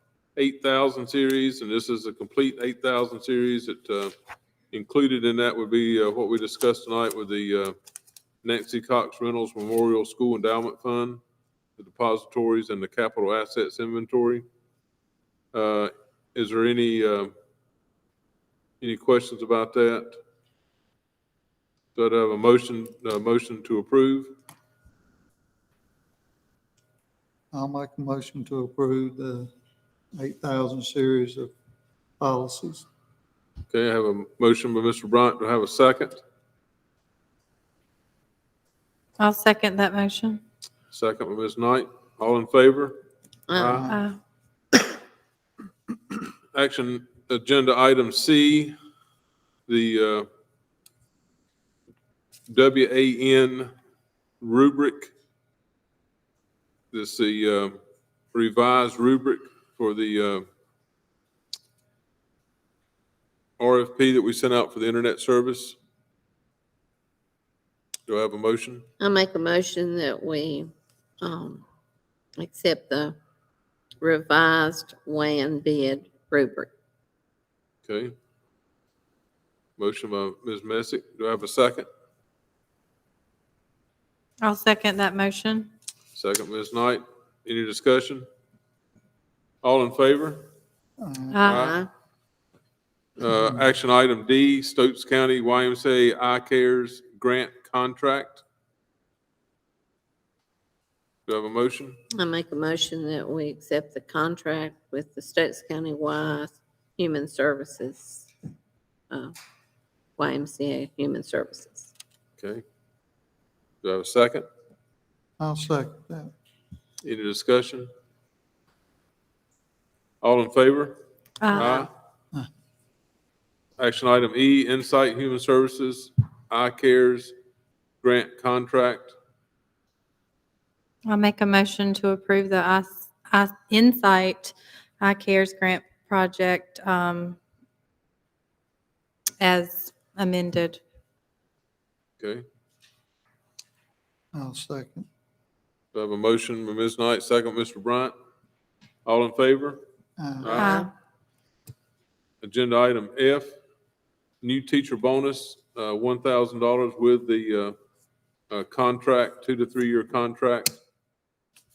8,000 series, and this is a complete 8,000 series. It uh, included in that would be uh, what we discussed tonight with the uh, Nancy Cox Reynolds Memorial School Endowment Fund, the depositories and the capital assets inventory. Uh, Is there any, uh, any questions about that? Do I have a motion, a motion to approve? I'll make a motion to approve the 8,000 series of policies. Okay, I have a motion by Mr. Bryant. Do I have a second? I'll second that motion. Second by Ms. Knight. All in favor? Aye. Uh, Action agenda item C, the uh, WAN rubric. This is the uh, revised rubric for the uh, RFP that we sent out for the internet service. Do I have a motion? I make a motion that we, um, accept the revised WAN bid rubric. Okay. Motion by Ms. Messick. Do I have a second? I'll second that motion. Second, Ms. Knight. Any discussion? All in favor? Uh, Uh, Aye. Uh, action item D, Stokes County YMCA I Cares Grant Contract. Do I have a motion? I make a motion that we accept the contract with the Stokes County Wise Human Services, uh, YMCA Human Services. Okay. Do I have a second? I'll second that. Any discussion? All in favor? uh, Aye. Action item E, Insight Human Services, I Cares Grant Contract. I'll make a motion to approve the IS- IS- Insight iCares Grant Project um, as amended. Okay, I'll second. do I have a motion by Ms. Knight, second Mr. Bryant? All in favor? Uh, Aye. Uh, Agenda item F, new teacher bonus, uh, one thousand dollars with the, uh, uh, contract, two to three-year contract.